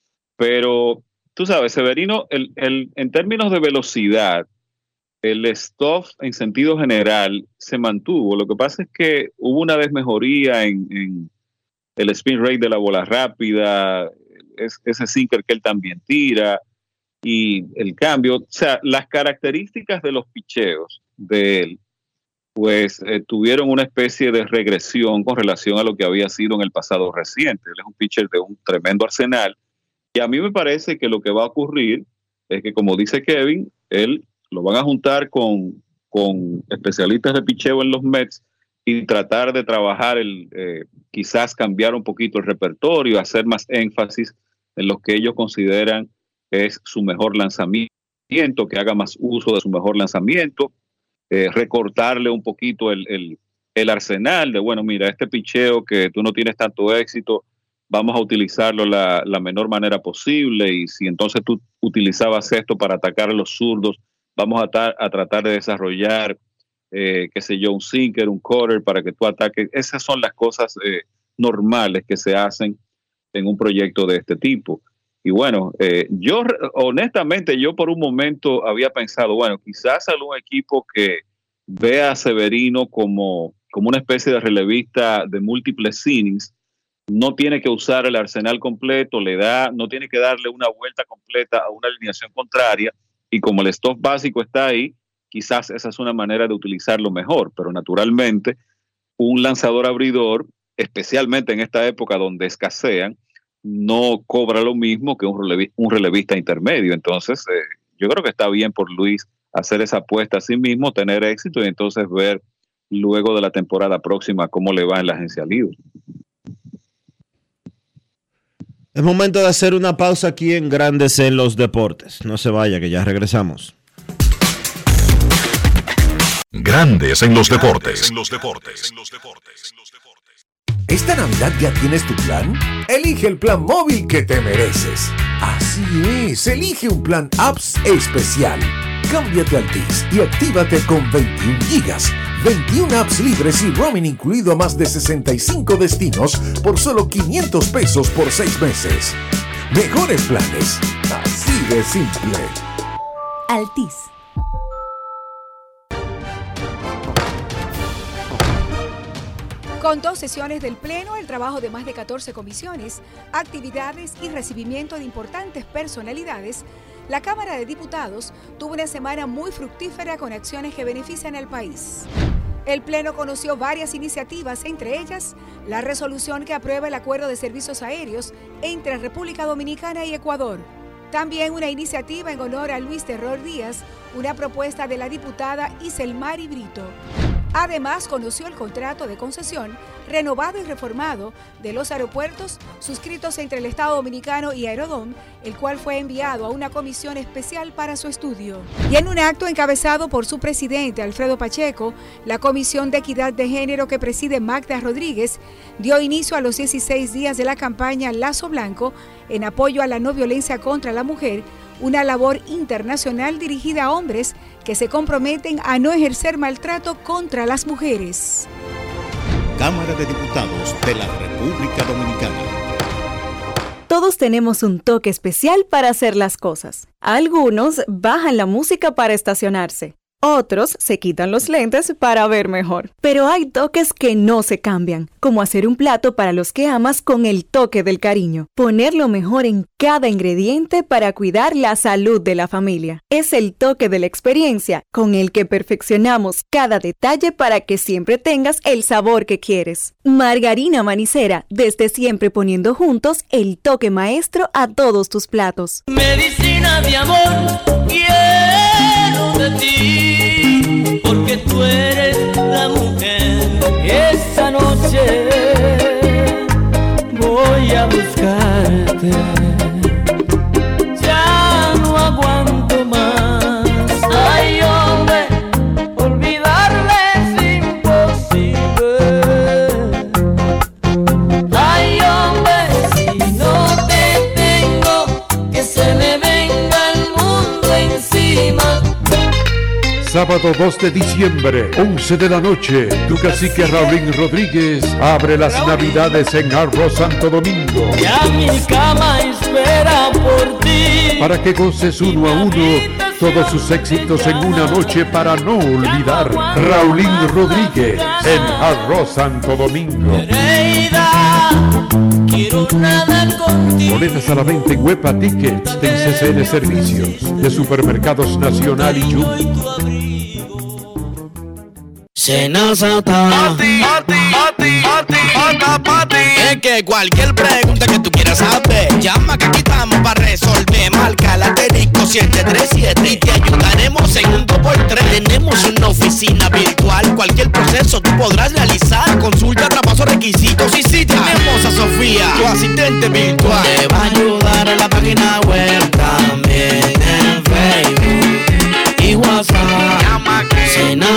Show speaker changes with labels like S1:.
S1: pero tú sabes, Severino, en términos de velocidad, el stop en sentido general se mantuvo. Lo que pasa es que hubo una desmejoría en, en el spin rate de la bola rápida, ese sinker que él también tira y el cambio. O sea, las características de los picheos de él, pues eh, tuvieron una especie de regresión con relación a lo que había sido en el pasado reciente. Él es un pitcher de un tremendo arsenal Y a mí me parece que lo que va a ocurrir es que, como dice Kevin, él lo van a juntar con, con especialistas de picheo en los Mets y tratar de trabajar, el, eh, quizás cambiar un poquito el repertorio, hacer más énfasis en lo que ellos consideran es su mejor lanzamiento, que haga más uso de su mejor lanzamiento, eh, recortarle un poquito el, el, arsenal de, bueno, mira, este picheo que tú no tienes tanto éxito, vamos a utilizarlo la, la menor manera posible y si entonces tú utilizabas esto para atacar a los zurdos, vamos a, a tratar de desarrollar eh, qué sé yo, un sinker, un quarter para que tú ataques. Esas son las cosas eh, normales que se hacen en un proyecto de este tipo. Y bueno, eh, yo honestamente, yo por un momento había pensado, bueno, quizás algún equipo que vea a Severino como, como una especie de relevista de múltiples innings, no tiene que usar el arsenal completo, le da, no tiene que darle una vuelta completa a una alineación contraria, y como el stop básico está ahí, quizás esa es una manera de utilizarlo mejor, pero naturalmente un lanzador abridor, especialmente en esta época donde escasean, no cobra lo mismo que un relevista, intermedio. Entonces, eh, yo creo que está bien por Luis hacer esa apuesta a sí mismo, tener éxito y entonces ver luego de la temporada próxima cómo le va en la agencia libre.
S2: Es momento de hacer una pausa aquí en Grandes en los Deportes. No se vaya, que ya regresamos.
S3: Grandes en los deportes.
S4: ¿Esta Navidad ya tienes tu plan? Elige el plan móvil que te mereces. Así es, elige un plan apps especial. Cámbiate al TIS y actívate con 21 gigas, 21 apps libres y roaming incluido a más de 65 destinos por solo 500 pesos por 6 meses. Mejores planes, así de simple.
S5: Altis Con dos sesiones del Pleno, el trabajo de más de 14 comisiones, actividades y recibimiento de importantes personalidades, la Cámara de Diputados tuvo una semana muy fructífera con acciones que benefician al país. El Pleno conoció varias iniciativas, entre ellas la resolución que aprueba el acuerdo de servicios aéreos entre República Dominicana y Ecuador. También una iniciativa en honor a Luis Terror Díaz, una propuesta de la diputada Iselmari Brito. Además, conoció el contrato de concesión renovado y reformado de los aeropuertos suscritos entre el Estado Dominicano y Aerodom, el cual fue enviado a una comisión especial para su estudio. Y en un acto encabezado por su presidente Alfredo Pacheco, la Comisión de Equidad de Género que preside Magda Rodríguez dio inicio a los 16 días de la campaña Lazo Blanco en apoyo a la no violencia contra la mujer una labor internacional dirigida a hombres que se comprometen a no ejercer maltrato contra las mujeres.
S6: Cámara de Diputados de la República Dominicana.
S7: Todos tenemos un toque especial para hacer las cosas. Algunos bajan la música para estacionarse. Otros se quitan los lentes para ver mejor. Pero hay toques que no se cambian, como hacer un plato para los que amas con el toque del cariño. Poner lo mejor en cada ingrediente para cuidar la salud de la familia. Es el toque de la experiencia con el que perfeccionamos cada detalle para que siempre tengas el sabor que quieres. Margarina Manicera, desde siempre poniendo juntos el toque maestro a todos tus platos.
S8: Medicina de amor, de ti, tú eres la mujer. Esta noche voy a buscarte.
S9: Sábado 2 de diciembre, 11 de la noche, tu cacique Raulín Rodríguez abre las navidades en Arroz Santo Domingo.
S8: Ya mi cama espera por ti.
S9: Para que goces uno a uno todos sus éxitos en una noche para no olvidar. Raulín Rodríguez en Arroz Santo Domingo. Boletas a la venta en Huepa Tickets de CCN Servicios de Supermercados Nacional y Jumbo.
S8: Senazata.
S10: pati, pati, pata, pati. Es que cualquier pregunta que tú quieras saber, llama que aquí estamos para resolver. Marca la técnico 737 y te ayudaremos en un 2x3. Tenemos una oficina virtual, cualquier proceso tú podrás realizar. Consulta, traspaso, requisitos y si tenemos a Sofía, tu asistente virtual. Te va a ayudar en la página web también en Facebook y WhatsApp.